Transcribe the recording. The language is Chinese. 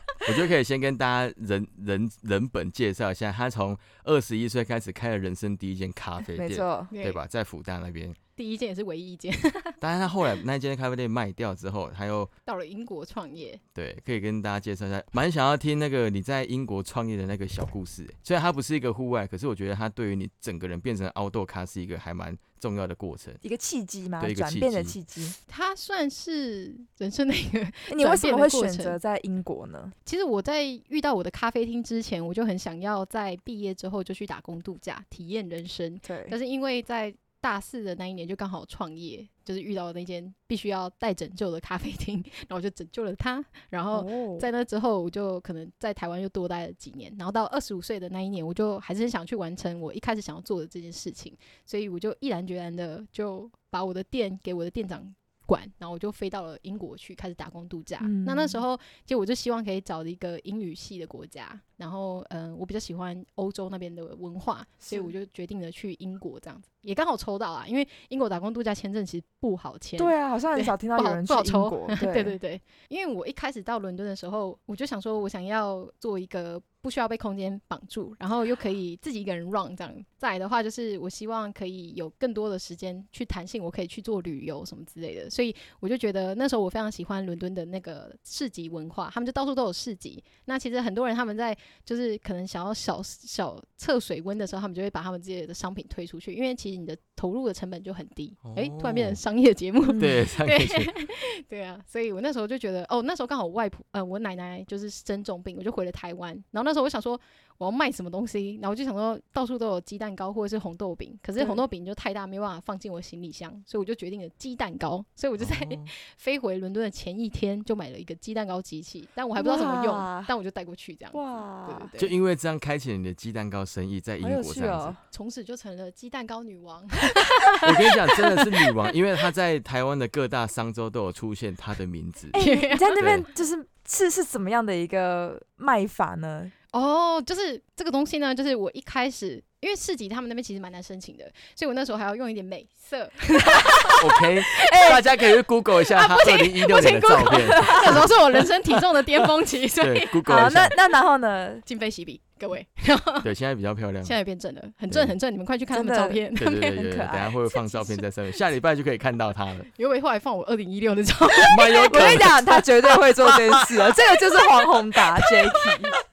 我觉得可以先跟大家人人人本介绍一下，他从二十一岁开始开了人生第一间咖 啡没店，错，对？吧？在福大那边，第一件也是唯一一件，当然他后来那间咖啡店卖掉之后，他又到了英国创业，对，可以跟大家介绍一下，蛮想要听那个你在英国创业的那个小故事。虽然它不是一个户外，可是我觉得它对于你整个人变成凹豆咖是一个还蛮重要的过程。一个契机嘛对一，个转契变的机契机。他算是人生的一个诶你为什么会选转变的过择程在英国呢？其实我在遇到我的咖啡厅之前，我就很想要在毕业之后就去打工度假，体验人生。对但是因为在大四的那一年就刚好创业，就是遇到那间必须要待拯救的咖啡厅，然后我就拯救了它。然后哦在那之后，我就可能在台湾又多待了几年。然后到二十五岁的那一年，我就还是很想去完成我一开始想要做的这件事情，所以我就毅然决然的就把我的店给我的店长。管，然后我就飞到了英国去开始打工度假。嗯那那时候，其实我就希望可以找一个英语系的国家，然后嗯、呃我比较喜欢欧洲那边的文化，所以是我就决定了去英国这样子，也刚好抽到啊，因为英国打工度假签证其实不好签，对啊，好像很对少听到不有好人去不好英抽国。 对对对，因为我一开始到伦敦的时候，我就想说，我想要做一个不需要被空间绑住，然后又可以自己一个人 run 这样。再来的话，就是我希望可以有更多的时间去弹性，我可以去做旅游什么之类的。所以我就觉得那时候我非常喜欢伦敦的那个市集文化，他们就到处都有市集。那其实很多人他们在就是可能想要小小测水温的时候，他们就会把他们自己的商品推出去，因为其实你的投入的成本就很低。诶，突然变哦成商业节目，嗯对，上个学对 啊，所以我那时候就觉得，哦，那时候刚好我外婆，呃，我奶奶就是生重病，我就回了台湾。然后那时候我想说，我要卖什么东西，然后我就想说，到处都有鸡蛋糕或者是红豆饼，可是对红豆饼就太大，没有办法放进我行李箱，所以我就决定了鸡蛋糕。所以我就在哦 飞回伦敦的前一天就买了一个鸡蛋糕机器，但我还不知道怎么哇用，但我就带过去这样子。对哇，对就对，因为这样开启了你的鸡蛋糕生意，在英好有国趣这样子哦。。从此就成了鸡蛋糕女王。 我跟你讲，真的是女王，因为她在台湾的各大商周都有出现她的名字。哎，你在那边 对就是是是怎么样的一个卖法呢？哦，就是这个东西呢，就是我一开始。因为市集他们那边其实蛮难申请的，所以我那时候还要用一点美色， OK，大家可以去 Google 一下她二零一六年的照片，那时候是我人生体重的巅峰期， 所以对，Google 好，一那下。那然后呢？今非昔比，各位对，现在比较漂亮现。在也变正了，很正嗯对很正，你们快去看他们真的照片。 对对对对，很对可等下爱会放照片在上面，下礼拜就可以看到她了。因为后来放我二零一六的照片，蛮有 我可跟能你。讲，他绝对会做这件事啊！这个就是黄宏达 Jacky，